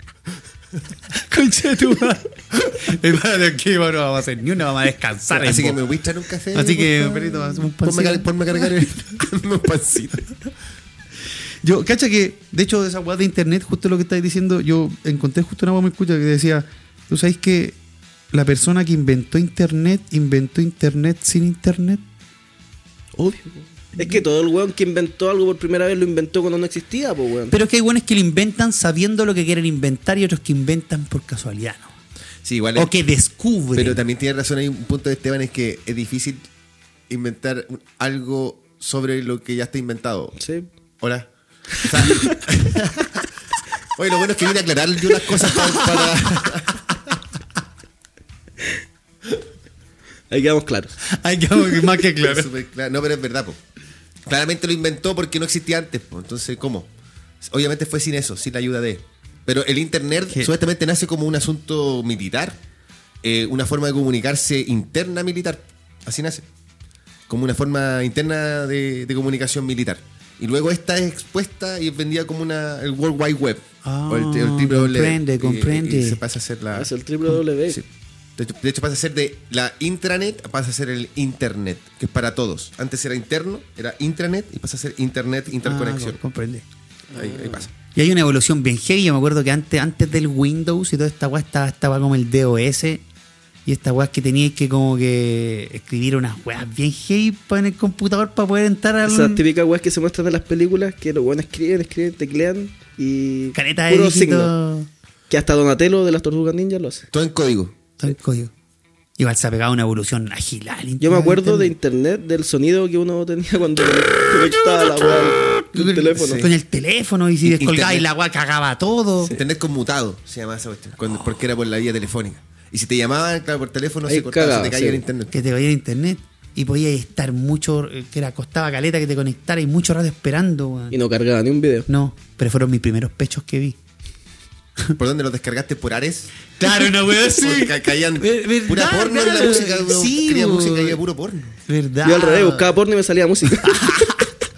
Concha de tu madre. Prepárate aquí, bueno, no vamos a hacer ni una, vamos a descansar. Así en que me vos. voy a echar un café. Así que, por favor. perrito, hazme un Ponme a pancito. car- Ponme a cargar el- unos pancitos. Yo, cacha que, de hecho, de esa weá de internet, justo lo que estáis diciendo, yo encontré justo una weá muy escucha que decía, ¿tú sabes que la persona que inventó internet, inventó internet sin internet? Obvio. Es que todo el weón que inventó algo por primera vez lo inventó cuando no existía, pues weón. Pero es que hay buenos que lo inventan sabiendo lo que quieren inventar y otros que inventan por casualidad, ¿no? Sí, igual. O que descubren. Pero también tiene razón ahí un punto de Esteban, es que es difícil inventar un- algo sobre lo que ya está inventado. Sí. Hola. O sea, oye, lo bueno es que vine a aclarar yo las cosas pa- para... Ahí quedamos claros. Hay que más que claro. Súper claro. No, pero es verdad, po. Claramente lo inventó porque no existía antes, po. Entonces, ¿cómo? Obviamente fue sin eso, sin la ayuda de. Pero el internet ¿Qué? supuestamente nace como un asunto militar, eh, una forma de comunicarse interna militar. Así nace. Como una forma interna de, de comunicación militar. Y luego esta es expuesta y es vendida como una, el World Wide Web. Ah, o el, el triple W. comprende, Y- y comprende. se pasa a ser la. Ah, Es el triple W. Sí. De hecho, de hecho, pasa a ser de la intranet, pasa a ser el internet, que es para todos. Antes era interno, era intranet y pasa a ser internet, interconexión. Ah, comprende. ahí, ahí pasa. Y hay una evolución bien heavy. Yo me acuerdo que antes, antes del Windows y toda esta weá estaba, estaba como el DOS. Y esta weá que tenías que como que escribir unas weas bien heavy pa- en el computador para poder entrar al... Esas típicas weas que se muestran en las películas que los weones escriben, escriben, teclean y. Careta de signo. dígito. Que hasta Donatello de las Tortugas Ninja lo hace. Todo en código. Todo el código. Igual se ha pegado una evolución agilal. Yo me acuerdo de internet del sonido que uno tenía cuando conectaba la wea al- al teléfono. Con el teléfono y si Internet. descolgáis la weá cagaba todo. Internet conmutado se llamaba esa cuestión, cuando- porque era por la vía telefónica. Y si te llamaban, claro, por teléfono Ahí se cortaba, cagaba, se te caía sí. el internet. Que te vaya el internet. Y podías estar mucho, eh, que era costaba caleta que te conectara y mucho rato esperando, weón. Y no cargaba ni un video. No, pero fueron mis primeros pechos que vi. ¿Por dónde lo descargaste? ¿Por Ares? Claro, una wea así. Porque ca- caían Ver- pura verdad, porno en la claro. música. weón. Sí, Quería música y weón. había puro porno. ¿Verdad? Yo al revés buscaba porno y me salía música.